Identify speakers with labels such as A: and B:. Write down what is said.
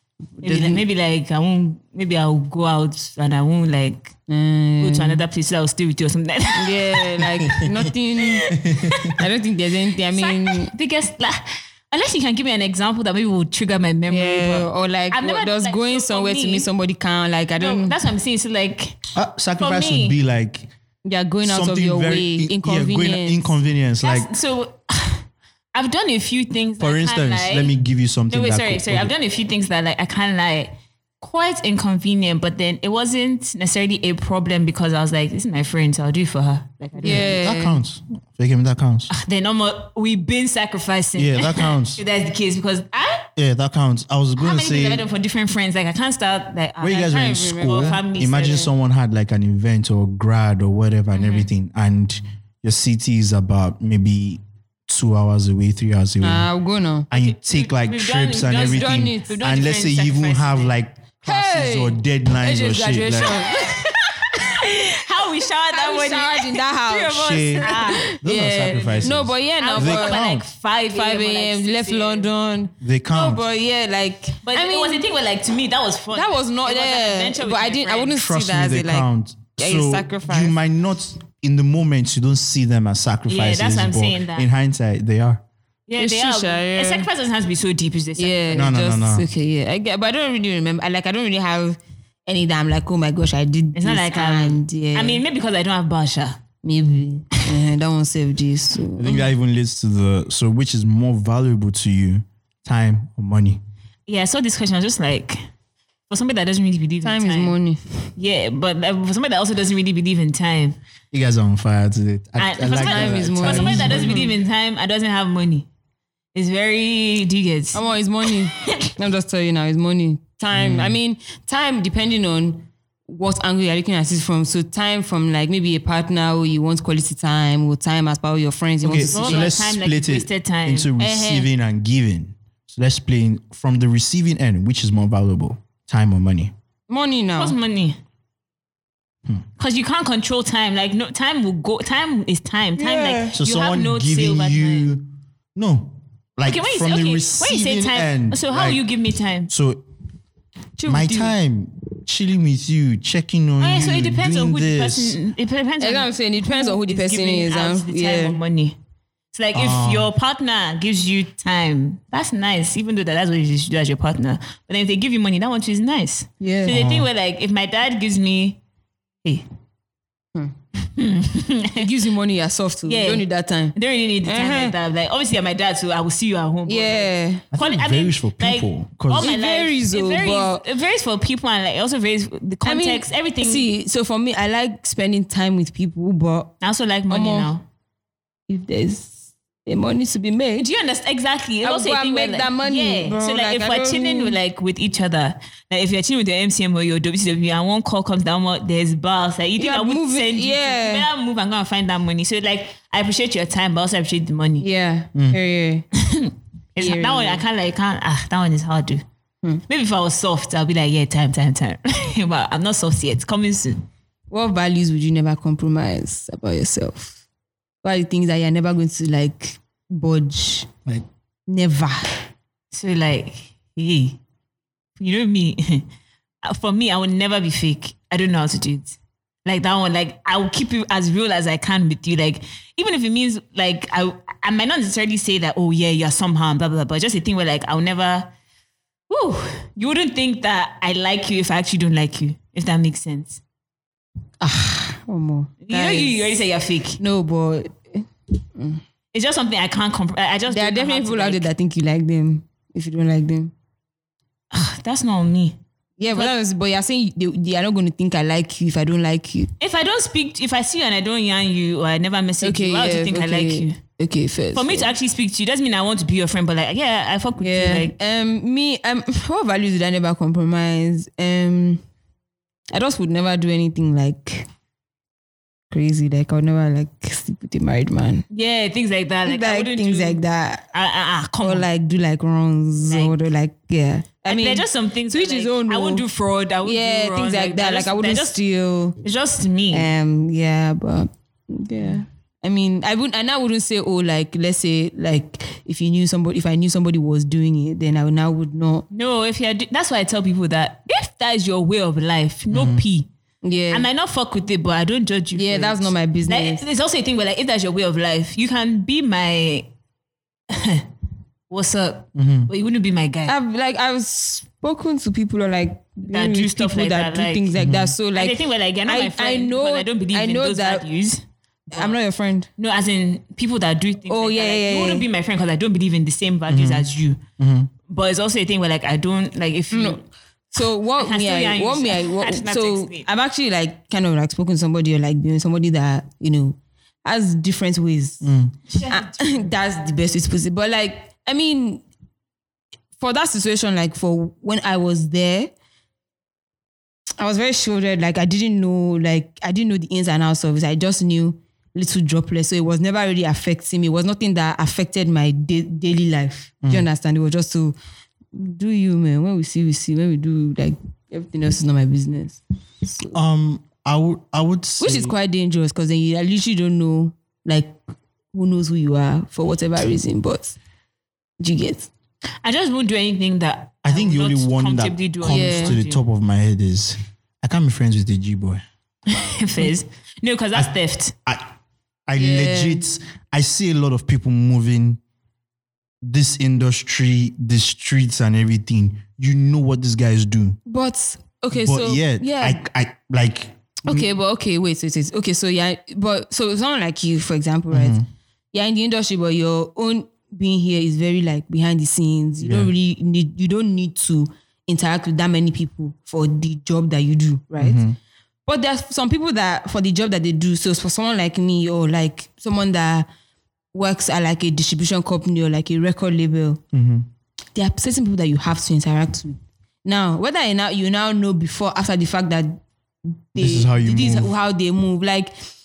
A: Maybe like, maybe like I won't. Maybe I'll go out and I won't like go
B: Mm.
A: to another place. I'll stay with you or something. Like that.
B: Yeah, like nothing. I don't think there's anything. I mean,
A: Biggest, like, unless you can give me an example that maybe will trigger my memory.
B: yeah,
A: but-
B: or like
A: I've
B: what-
A: never-
B: just
A: like,
B: going
A: so for
B: somewhere to
A: me-
B: meet somebody can like I don't.
A: No, that's what I'm saying. So like,
C: Ah, sacrifice
A: For me,
C: would be like
B: They're going out of
C: something
B: your
C: very
B: way,
C: yeah, going-
B: inconvenience.
C: inconvenience. Like
A: that's- so I've done a few things.
C: for
A: that I can't
C: instance,
A: lie.
C: let me give you something.
A: No, wait,
C: that
A: sorry,
C: could-
A: sorry. I've done a few things that like I can't lie, quite inconvenient, but then it wasn't necessarily a problem because I was like, this is my friend, so I'll do it for her. Like, I don't know.
B: yeah,
C: that counts. Fake him, that counts.
A: Then almost we've been sacrificing.
C: Yeah, that counts.
A: if that's the case because I.
C: Yeah, that counts. I was
A: How
C: gonna
A: many things have I
C: say
A: done for different friends? Like I can't start like
C: when you guys were in school,
A: family
C: imagine
A: setting.
C: someone had like an event or grad or whatever
A: Mm-hmm.
C: and everything, and your city is about maybe two hours away, three hours away,
B: Nah, I'll go now.
C: and you take like
A: Ah, we've done-
C: trips
A: we've
C: and
A: done- we've
C: everything,
A: done it. We've done
C: and let's say
A: different
C: you even
A: sacrifices.
C: have like classes
B: Hey!
C: or deadlines or
B: Just
C: shit.
B: graduation.
C: Like,
A: how we showered that
B: How we
A: one
B: showered in that
A: Three of
B: house.
A: us.
C: shit.
A: Ah.
C: Those are sacrifices.
B: Uh, No, but yeah, now
A: I was
C: They
A: up at
B: but
C: count.
A: like five
B: 5
A: or,
B: a.m.
A: like,
B: left
A: 6 a.m.
B: London.
C: they
B: No,
C: count.
B: but yeah, like
A: But
B: I
A: it was
B: mean,
A: a thing where like to me that was fun.
B: that was not
A: It was an
B: there.
A: adventure with
B: but I
A: my
B: didn't. I
A: friends.
B: wouldn't
C: Trust
B: see
C: me,
B: that
C: they
B: as a, like
C: count.
B: yeah,
C: so
B: it's sacrifice.
C: you might not, in the moment, you don't see them as sacrifices.
A: what I'm
C: but
A: saying, that-
C: In hindsight, they are.
A: Yeah,
B: It's
A: they
B: true,
A: are.
B: sha, yeah.
A: A sacrifice doesn't have to be so deep. It's just
B: Yeah,
C: No, no, no,
B: just,
C: no.
B: Okay, yeah, I get, but I don't really remember. I, like, I don't really have any that I'm like, oh my gosh, I did.
A: It's not
B: this
A: like I'm-
B: and yeah,
A: I mean, maybe because I don't have Basha.
B: maybe uh, that won't save this. So.
C: I think that even leads to the so which is more valuable to you, time or money?
A: Yeah, I saw this question. I was just like, for somebody that doesn't really believe
B: Time
A: in
B: is
A: time.
B: money.
A: Yeah, but uh, for somebody that also doesn't really believe in time.
C: You guys are on fire today. I, I
A: And for,
C: like
A: somebody,
C: that.
B: Time is
A: for
B: money.
A: somebody that
C: money.
A: doesn't believe in time and doesn't have money, it's very. Do you get?
C: Oh,
B: Come on, it's money. I'm just telling you now, it's money. Time.
C: Mm.
B: I mean, time depending on what angle you're looking at it from. So time from like maybe a partner who you want quality time, or time as part of your friends. You
C: Okay,
B: want to
C: so
B: see
A: all about
C: let's
A: time, like
C: split
A: wasted
C: it
A: time.
C: into
B: Eh, eh.
C: receiving and giving. So let's play in- from the receiving end, which is more valuable, time or money?
B: money
A: What's
B: now.
A: money?
C: Hmm.
A: Because you can't control time. Like no, time will go. Time is time. Time like
C: So
A: you have
C: someone
A: no say
C: giving
A: over time.
C: you no, like
A: Okay, when you
C: from
A: say, okay,
C: the
A: when you say
C: receiving
A: time,
C: end.
A: so how
C: like,
A: will you give me time?
C: So
B: Chill
C: my
B: with you.
C: time chilling with you, checking on
A: Okay,
C: you.
A: so it depends
C: doing
A: on who
C: this.
A: the person. It depends.
B: Like
A: on
B: I'm saying, it depends on who the person
A: giving
B: is.
A: out
B: and-
A: the time
B: yeah.
A: or money. It's like
C: Ah.
A: if your partner gives you time, that's nice. Even though that, that's what you should do as your partner. But then if they give you money, that one too is nice.
B: Yeah.
A: So the
C: Ah.
A: thing where like if my dad gives me, hey,
B: It gives you money, you're soft. too.
A: Yeah.
B: You don't need that time.
A: I don't really need the time
B: Uh-huh.
A: like that. Like obviously I'm my dad, so I will see you at home. but,
B: Yeah.
C: I think
A: Quali-
C: it
A: I mean,
C: varies for
A: like,
C: people
A: like, all
C: because
A: my
B: It
A: life,
B: varies,
A: It
B: though,
A: varies,
B: but-
A: it varies for people, and like it also varies the context, everything.
B: See, so for me, I like spending time with people, but
A: I also like money
B: Omo.
A: now.
B: if there's the money to be made,
A: Do you understand exactly? It's
B: I'll
A: also
B: go
A: a
B: and
A: thing where,
B: make
A: like,
B: that money,
A: Yeah.
B: bro.
A: So like,
B: Like,
A: if
B: I
A: we're
B: don't-
A: chilling with, like with each other, like if you're chilling with your MCM or your WCW and one call comes down, well, there's bars. Like you think
B: You're
A: I would
B: moving-
A: send you?
B: yeah.
A: You better move and go and find that money. So like I appreciate your time, but also appreciate the money.
B: yeah, yeah, yeah.
A: It's,
B: Yeah,
A: that
B: yeah, Hmm.
A: one I can't like can't ah that one is hard to. Maybe if I was soft, I'll be like, yeah, time, time, time. but I'm not soft yet. It's coming soon.
B: What values would you never compromise about yourself? What are the things that you're never going to like budge?
C: like
B: Never.
A: So like, hey, you know me. For me, I will never be fake. I don't know how to do it. Like that one, like I will keep you as real as I can with you. Like even if it means like I, I might not necessarily say that. Oh yeah, you're somehow blah blah blah. But just a thing where like I'll never. Whew, you wouldn't think that I like you if I actually don't like you. If that makes sense.
B: One more.
A: You know, you, you already say you're fake.
B: No, but
A: It's just something I can't comp. I I just
B: there are
A: don't know how
B: definitely
A: to,
B: people out
A: like-
B: there that think you like them if you don't like them.
A: That's not on me.
B: Yeah, but, that was, but you're saying they, they are not going to think I like you if I don't like you.
A: If I don't speak, if I see you and I don't yarn you or I never message
B: Okay,
A: you, why would
B: yeah,
A: you think I
B: okay.
A: like you?
B: Okay, first.
A: For me to actually speak to you doesn't mean I want to be your friend, but like, yeah, I fuck with
B: Yeah.
A: you. Like,
B: um, me, um, what values did I never compromise? Um, I just would never do anything like crazy. Like I would never like sleep with a married man.
A: yeah, things like that. Like,
B: Like,
A: I wouldn't
B: things
A: do,
B: like that,
A: Ah, ah, ah, come
B: or
A: on.
B: like do like runs,
A: Like-
B: or do, like yeah. I
A: Like,
B: mean,
A: there are just some things.
B: to each
A: where,
B: his
A: like,
B: own,
A: I
B: oh.
A: won't do fraud. I won't
B: yeah,
A: do wrong,
B: things like
A: they're
B: that. Like
A: just-
B: I
A: they're
B: wouldn't
A: Just,
B: steal.
A: it's just me.
B: Um, yeah, but yeah. I mean, I wouldn't, and I wouldn't say, oh, like let's say, like if you knew somebody, if I knew somebody was doing it, then I would now would not.
A: No, if you're, do- that's why I tell people that if that is your way of life, no pee.
B: Mm-hmm. Yeah,
A: I might not fuck with it, but I don't judge you.
B: yeah,
A: for
B: that's
A: it.
B: not my
A: Like,
B: business.
A: there's also a thing where, like, if that's your way of life, you can be my what's up, but you wouldn't be my guy.
B: I've like I've spoken to people or like
A: That
B: been
A: do
B: with
A: stuff
B: people
A: like
B: that,
A: that,
B: do
A: like- mm-hmm.
B: things like that. So
A: and the
B: like
A: thing where, like, you're not
B: I-
A: my friend.
B: I know-
A: because I don't believe
B: I
A: in
B: know
A: those
B: that-
A: values.
B: I'm not your friend.
A: No, as in people that do things.
B: Oh,
A: like
B: yeah,
A: that, like,
B: yeah,
A: You
B: yeah,
A: wouldn't
B: yeah.
A: be my friend because I don't believe in the same values as you. But it's also a thing where, like, I don't like if you.
B: So what
A: I
B: me
A: still
B: I
A: hear
B: what
A: you.
B: me I
A: I
B: what,
A: did not
B: so
A: explain.
B: I've actually like kind of like spoken to somebody or like being somebody that you know has different ways. Ah, that's the best way to put it. But like I mean, for that situation, like for when I was there, I was very shouldered. Like I didn't know, like I didn't know the ins and outs of it. I just knew little droplets, so it was never really affecting me. It was nothing that affected my da- daily life. Do you understand? It was just to do you, man. When we see, we see. When we do, like everything else is not my business.
C: Um, I would I would say,
B: Which is quite dangerous because then you literally don't know, like who knows who you are for whatever reason. But do you get?
A: I just won't do anything that.
C: I think the
A: would
C: only
A: not
C: one that
A: comfortably do on
C: comes
A: my
C: to
A: own.
C: the top of my head is I can't be friends with the G boy.
A: Fizz. No, because that's theft.
C: I I legit I see a lot of people moving this industry, the streets and everything. You know what these guys do.
B: But okay,
C: but
B: so
C: yeah, I I like
B: Okay, but okay, wait, wait, wait. Okay, so yeah, but so someone like you, for example, right?
C: Mm-hmm.
B: Yeah, in the industry, but your own being here is very like behind the scenes. You don't really need you don't need to interact with that many people for the job that you do, right?
C: Mm-hmm.
B: But there's some people that for the job that they do. So for someone like me or like someone that works at like a distribution company or like a record label,
C: Mm-hmm.
B: there are certain people that you have to interact with. Now, whether you now you now know before after the fact that they,
C: This is how you
B: this is
C: move.
B: how they move. Like